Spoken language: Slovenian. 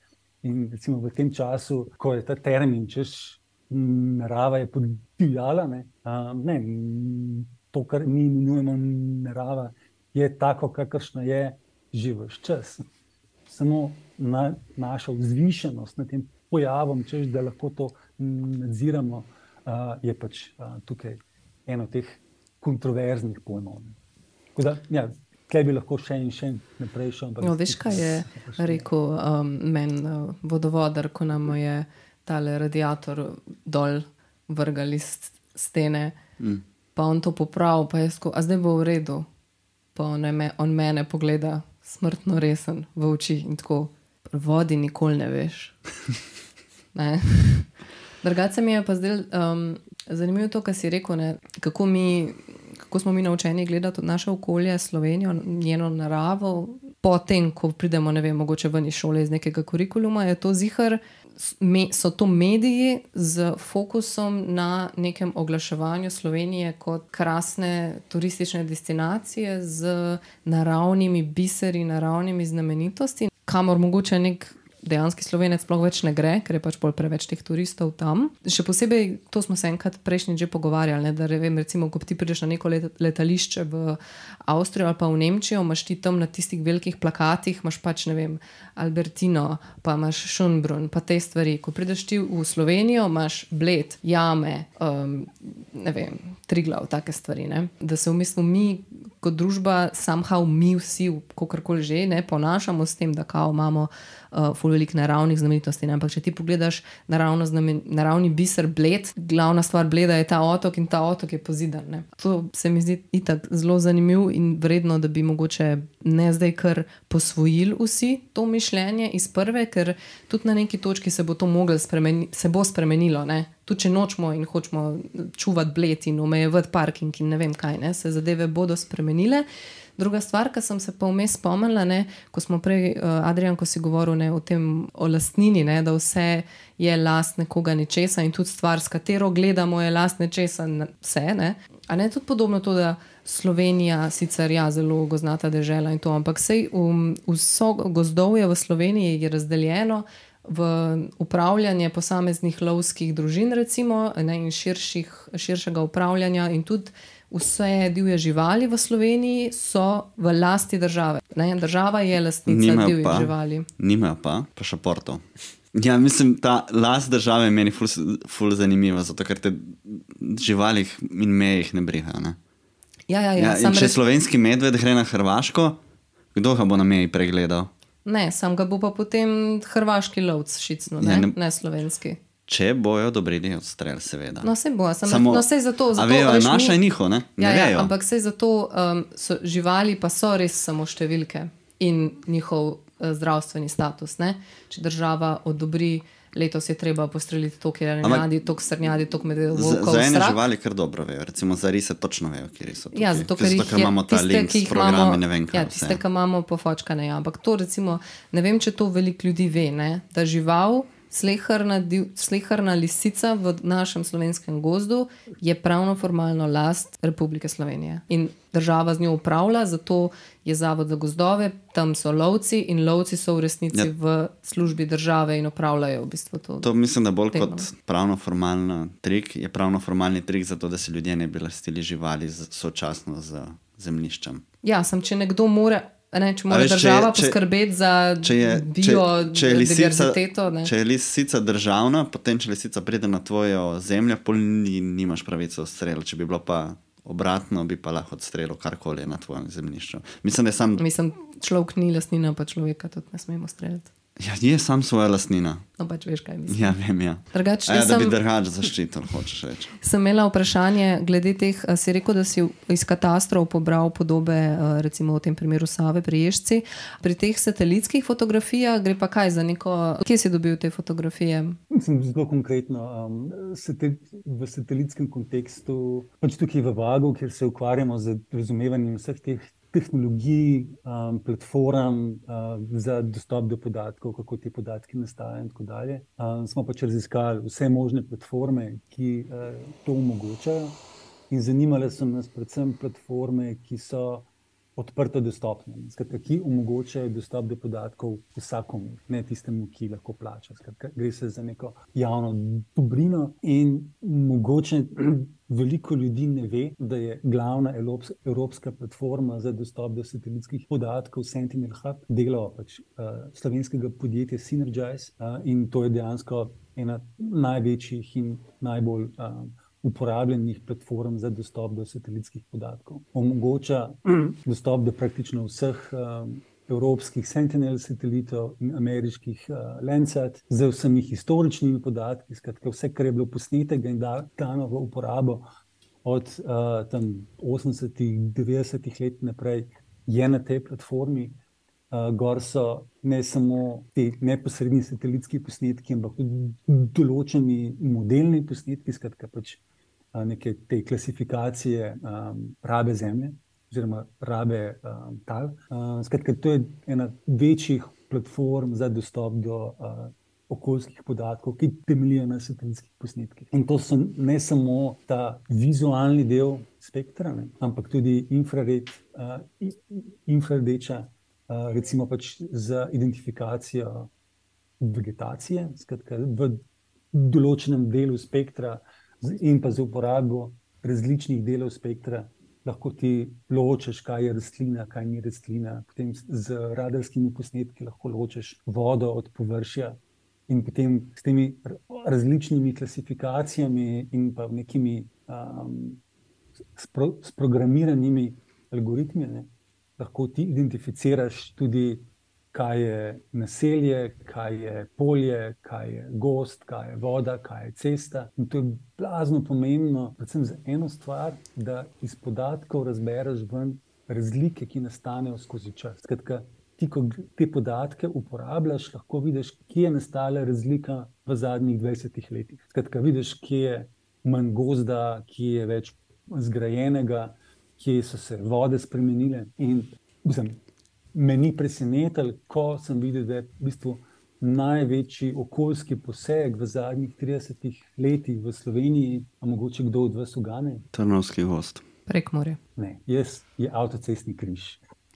In recimo v tem času, ko je ta termin, češ narava je podivjala, ne, uh, ne, to, kar mi imenujemo narava, je tako, kakršno je že vse čas. Samo na, naša vzvišenost nad tem pojavom, češ, da lahko to nadziramo, uh, je pač uh, tukaj eno teh kontroverznih pojmov. Da, ja, kaj bi lahko še in še naprej šel? No, veš, kaj je rekel um, meni uh, vodovodar, ko nam je tale radiator dol vrgali stene, mm. pa on to popravil, pa je sko, a zdaj bo v redu. Pa on, me, on mene pogleda smrtno resen v oči in tako, vodi nikoli ne veš. Drugače mi je pa zdaj um, zanimivo to, kar si rekel, ne, kako, mi, kako smo mi naučeni gledati naše okolje, Slovenijo, njeno naravo. Potem, ko pridemo, ne vem, mogoče ven iz šole, iz nekega kurikuluma, je to zihar, me, so to mediji z fokusom na nekem oglaševanju Slovenije kot krasne turistične destinacije z naravnimi biseri, naravnimi znamenitosti, kamor mogoče nek dejansko slovenec sploh več ne gre, ker je pač bolj preveč teh turistov tam. Še posebej, to smo se enkrat prejšnji že pogovarjali, ne, da vem, recimo, ko ti prideš na neko letališče v Avstrijo ali pa v Nemčijo, imaš ti tam na tistih velikih plakatih, imaš pač ne vem, Albertino, pa imaš Šunbrun, pa te stvari. Ko prideš ti v Slovenijo, imaš bled, jame, um, ne vem, triglav, take stvari. Ne. Da se v bistvu mi kot družba, somehow mi vsi, kako koli že, ne ponašamo s tem, da kao imamo uh, veliko naravnih znamenitosti. Ne? Ampak če ti pogledaš naravno znamen, naravni biser, bled, glavna stvar bleda je ta otok in ta otok je pozidan. Ne? To se mi zdi itak zelo zanimivo in vredno, da bi mogoče ne zdaj kar posvojili vsi to mišljenje iz prve, ker tudi na neki točki se bo to moglo spremeniti, se bo spremenilo. Ne? Tudi če nočemo in hočemo čuvati bled in omejevati parking in ne vem kaj, ne? se zadeve bodo spremenile. Druga stvar, ki sem se pa vmes spomnila, ne, ko smo prej, uh, Adrian, ko si govoril ne, o tem, o lastnini, ne, da vse je last nekoga nečesa in tudi stvar, s katero gledamo, je last nečesa, vse. Ne. A ne tudi podobno to, da Slovenija sicer ja, zelo goznata država in to, ampak vse um, gozdovje v Sloveniji je razdeljeno. V upravljanje posameznih lovskih družin, recimo, ne, in širših, širšega upravljanja, in tudi vse divje živali v Sloveniji so v lasti države. Ne? Država je lastnica divjih živali. Nima pa, pa še porto. Ja, mislim, ta last države je meni ful, ful zanimiva, zato ker te živali in meje ne brihajo. Ne? Ja, ja, ja, ja, če res... slovenski medved gre na Hrvaško, kdo ga bo na meji pregledal? Ne, sam ga bo pa potem hrvaški lovc šicno, ne, ja, ne, ne slovenski. Če bojo odobrili odstrel, seveda. No, se bo, sem Samo, no, zato. zato vejo, veš, naša je njihovo, ne? ne ja, ja, ampak se zato um, so živali, pa so res samo številke in njihov uh, zdravstveni status. Ne? Če država odobri, letos je treba postreliti to, kjer je radi, to, kar srnjadi, to, kar je volko. Za ene strak. živali kar dobro vejo, recimo za rise točno vejo, kje so. Ja, zato, ker, zato, ker imamo ta link s programi, ne vem kaj. Ja, tiste, ki imamo pofočkane, ja. ampak to recimo, ne vem, če to veliko ljudi ve, ne? da žival slehrna lisica v našem slovenskem gozdu je pravno formalno last Republike Slovenije. In država z njo upravlja, zato je Zavod za gozdove, tam so lovci in lovci so v resnici ja. v službi države in upravljajo v bistvu to. To mislim, da bolj tegno. kot pravno formalni trik je pravno formalni trik za to, da se ljudje ne bi lastili živali sočasno z zemljiščem. Ja, sem, če nekdo more Ne, če mora veš, država če, poskrbeti za biodiverziteto. Če, če je lisica državna, potem če lisica pride na tvojo zemljo, pol ni, nimaš pravice ustreliti. Če bi bilo pa obratno bi pa lahko odstrelil karkoli na tvojem zemljišču. Mislim, da sam. Mislim, človek ni lastnina, pa človeka tudi ne smemo streljati. Ja, je sam svoja lastnina. No, pač veš, kaj mislim. Ja, vem, ja. Drugač, A ja, da bi drugače zaščitil, hočeš reči. Sem imela vprašanje glede teh, si rekel, da si iz katastrov pobral podobe, recimo v tem primeru Save pri Ježci. Pri teh satelitskih fotografijah gre pa kaj za neko, kje si dobil te fotografije? Mislim, zelo konkretno. Um, satel, v satelitskem kontekstu, pač tukaj v Vagu, kjer se ukvarjamo z razumevanjem vseh teh tehnologij, um, platform uh, za dostop do podatkov, kako ti podatki nastajajo, in tako dalje. Um, smo pač raziskali vse možne platforme, ki uh, to omogočajo. In zanimale so nas predvsem platforme, ki so odprto dostopne, skratka, ki omogočajo dostop do podatkov vsakomur, ne tistemu, ki lahko plača. Skratka, gre se za neko javno dobrino in mogoče veliko ljudi ne ve, da je glavna evropska, platforma za dostop do satelitskih podatkov Sentinel Hub delo pač, uh, slovenskega podjetja Synergize uh, in to je dejansko ena največjih in najbolj uh, uporabljenih platform za dostop do satelitskih podatkov. Omogoča dostop do praktično vseh um, evropskih Sentinel satelitov in ameriških uh, Landsat z vsemi historičnimi podatki, skratka vse, kar je bilo posnetega in da- dano v uporabo od uh, tam 80-ih, 90-ih let naprej, je na tej platformi. Uh, gor so ne samo ti neposredni satelitski posnetki, ampak tudi določeni modelni posnetki, skratka pač neke te klasifikacije um, rabe zemlje oziroma rabe um, tal. Uh, skratka, to je ena večjih platform za dostop do uh, okoljskih podatkov, ki temeljijo na satelitskih posnetkih. In to so ne samo ta vizualni del spektra, ne, ampak tudi infrared, uh, infrardeča. Uh, recimo pač za identifikacijo vegetacije, skratka, v določenem delu spektra, in pa za uporabo različnih delov spektra, lahko ti ločiš, kaj je rastlina, kaj ni rastlina. Potem z- z radarskimi posnetki lahko ločiš vodo od površja. In potem s temi različnimi klasifikacijami in pa nekimi um, spro, sprogramiranimi algoritmi, ne, lahko ti identificiraš tudi, kaj je naselje, kaj je polje, kaj je gost, kaj je voda, kaj je cesta. In to je blazno pomembno, predvsem za eno stvar, da iz podatkov razbereš ven razlike, ki nastanejo skozi čas. Skratka, ti, ko te podatke uporabljaš, lahko vidiš, kje je nastala razlika v zadnjih 20 letih. Skratka, vidiš, kje je manj gozda, kje je več zgrajenega, kje so se vode spremenile. In mislim, me ni presenetilo, ko sem videl, da je v bistvu največji okoljski poseg v zadnjih 30 letih v Sloveniji, a mogoče kdo od vas ugane. Trnovski gost. Prek morja. Ne, jaz je avtocestni križ.